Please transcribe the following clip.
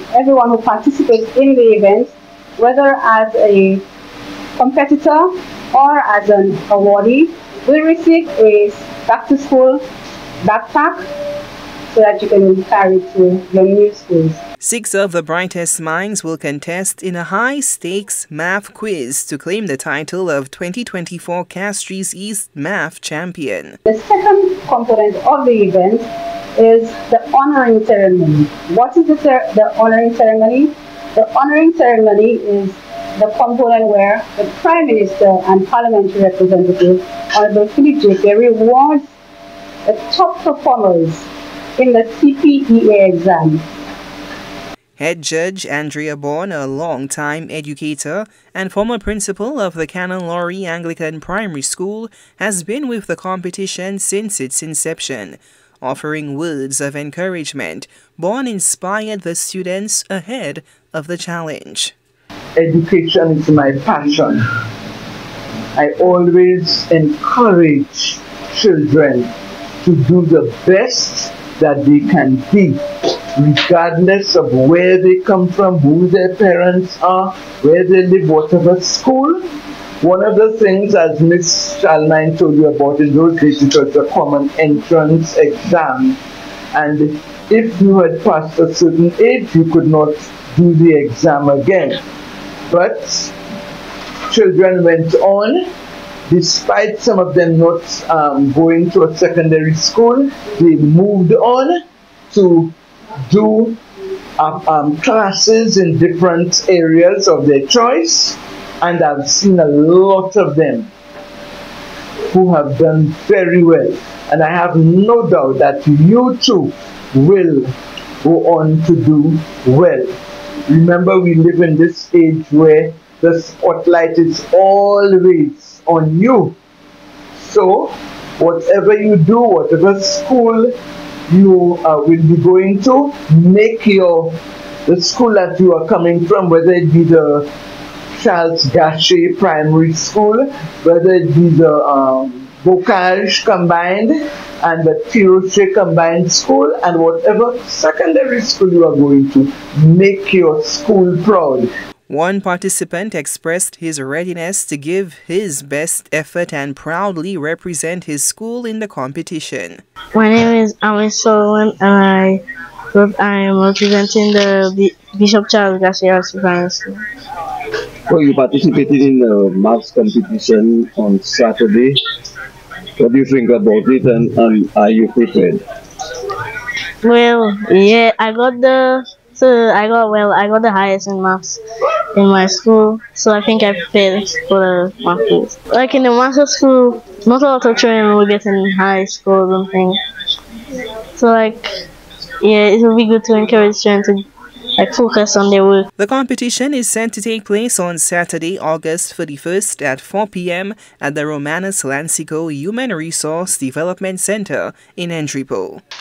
Everyone who participates in the event, whether as a competitor or as an awardee, will receive a back to school backpack so that you can carry to your new schools. Six of the brightest minds will contest in a high-stakes math quiz to claim the title of 2024 Castries East Math Champion. The second component of the event is the honoring ceremony. What is the, the honoring ceremony? The honoring ceremony is the component where the Prime Minister and Parliamentary Representative, Honorable Philip Jaque, rewards the top performers in the CPEA exam. Head Judge Andrea Bourne, a long-time educator and former principal of the Canon Laurie Anglican Primary School, has been with the competition since its inception. Offering words of encouragement, Bourne inspired the students ahead of the challenge. Education is my passion. I always encourage children to do the best that they can be regardless of where they come from, who their parents are, where they live, whatever school. One of the things, as Miss Charlemagne told you about in those days, it was a common entrance exam. And if you had passed a certain age, you could not do the exam again. But children went on, despite some of them not um, going to a secondary school, they moved on to do um, um, classes in different areas of their choice, and I've seen a lot of them who have done very well. And I have no doubt that you too will go on to do well. Remember, we live in this age where the spotlight is always on you. So, whatever you do, whatever school you uh, will be going to make your the school that you are coming from, whether it be the Charles Gachet Primary School, whether it be the um, Bocage Combined and the Tiroche Combined School, and whatever secondary school you are going to, make your school proud. One participant expressed his readiness to give his best effort and proudly represent his school in the competition. My name is Amin Solomon and I, I am representing the Bishop Charles Gachet Primary School. Well, you participated in the maths competition on Saturday. What do you think about it and, and are you prepared? Well, yeah, I got the so I got well, I got the highest in maths in my school, so I think I prepared for the maths. Like in the master school, not a lot of children will get in high school and things. So like, yeah, it will be good to encourage children to like focus on their work. The competition is set to take place on Saturday, August 31st at 4 p.m. at the Romanus Lansiquot Human Resource Development Center in Entrepot.